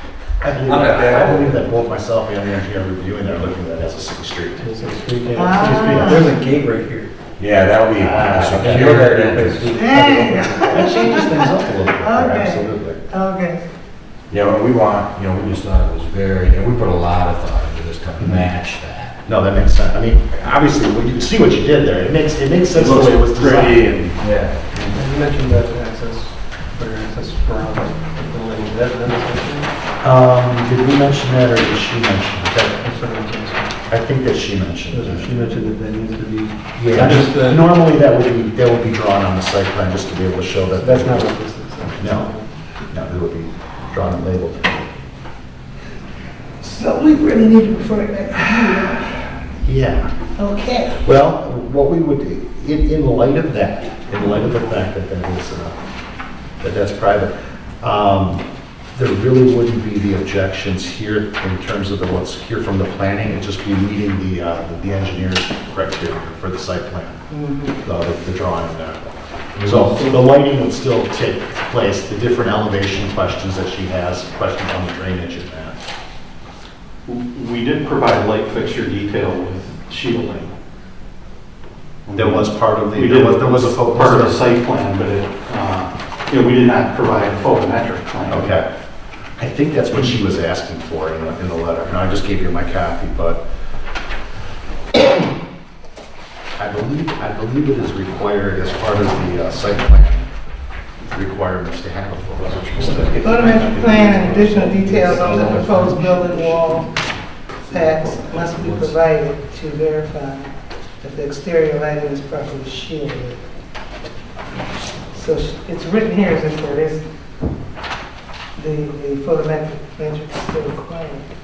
I believe, I'm not that- bad. I believe that both myself and the engineer reviewing that are looking at that as a city street. This is street, yeah, it's Ah. street. There's a gate right here. Yeah, that would be Ah, a Yeah, secure you're right, entrance. you're right. Dang, That changes things up a little bit, Okay. absolutely. okay. Yeah, well, we want, you know, we just thought it was very, and we put a lot of thought into this to Mm-hmm. match that. No, that makes sense. I mean, obviously, when you see what you did there, it makes, it makes sense the way it was designed. and. Yeah. You mentioned that access, or access around the building, Is that, that is Um, did we mention that or did she mention it? That- mentioned, I'm sorry, I think that she mentioned I'm sorry. She it. mentioned that that needs to be. Yeah, I'm just, uh, normally that would be, that would be drawn on the site plan just to be able to show that. That's not what this is. No. No, it would be drawn and labeled. So we really need to refer it back Yeah. to you. Okay. Well, what we would, in, in light of that, in light of the fact that that is, uh, that that's private, um, there really wouldn't be the objections here in terms of the what's here from the planning, it'd just be meeting the, uh, the engineer's criteria for the site plan, uh, the the drawing there. So the lighting would still take place, the different elevation questions that she has, questions on the drainage and that. We did provide light fixture detail with shielding. There was part of the, We there did, was, there was a fo- part of the site plan, but it, uh, you know, we did not provide a photometric plan. Okay. I think that's what she was asking for in the, in the letter, and I just gave you my copy, but I believe, I believe it is required as part of the uh, site plan requirements to have a photometric. Photometric plan and additional details on the proposed building wall packs must be provided to verify that the exterior lighting is properly shielded. So sh- it's written here, as if there is, the, the photometric metric is still required.